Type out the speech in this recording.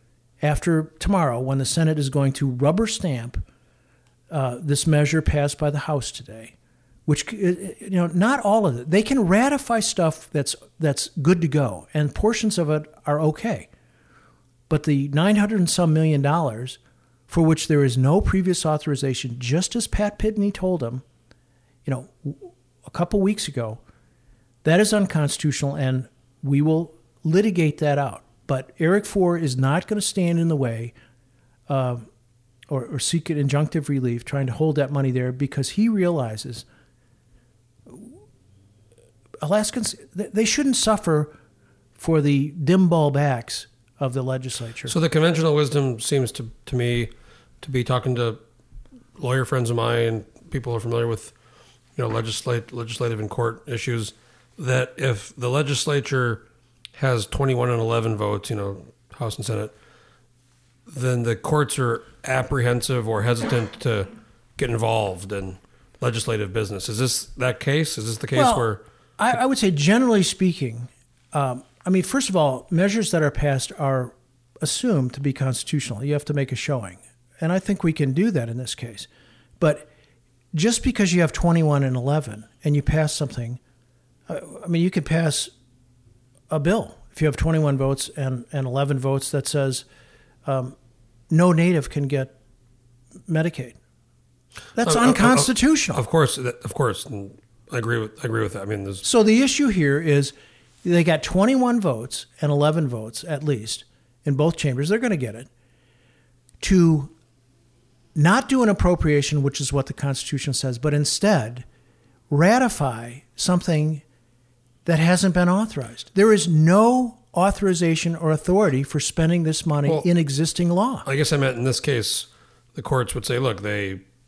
after tomorrow, when the Senate is going to rubber stamp uh, this measure passed by the House today, which you know not all of it. They can ratify stuff that's that's good to go, and portions of it are okay. But the nine hundred and some million dollars, for which there is no previous authorization, just as Pat Pitney told him, you know, a couple weeks ago, that is unconstitutional, and we will litigate that out. But Eric Forrer is not going to stand in the way uh, or, or seek an injunctive relief, trying to hold that money there because he realizes Alaskans they shouldn't suffer for the dim ball backs of the legislature. So the conventional wisdom seems to to me to be talking to lawyer friends of mine and people who are familiar with you know legislate legislative and court issues that if the legislature has 21 and 11 votes, you know, House and Senate, then the courts are apprehensive or hesitant to get involved in legislative business. Is this that case? Is this the case Well, where I, I would say, generally speaking, um, I mean, first of all, measures that are passed are assumed to be constitutional. You have to make a showing. And I think we can do that in this case. But just because you have 21 and 11 and you pass something, uh, I mean, you could pass a bill if you have 21 votes and, and 11 votes that says um, no native can get Medicaid. That's Uh, uh, uh, unconstitutional. Of course, of course, I agree with I agree with that. I mean, there's So the issue here is they got 21 votes and 11 votes at least in both chambers. They're going to get it to not do an appropriation, which is what the Constitution says, but instead ratify something that hasn't been authorized. There is no authorization or authority for spending this money Well, in existing law. I guess I meant in this case, the courts would say, look, they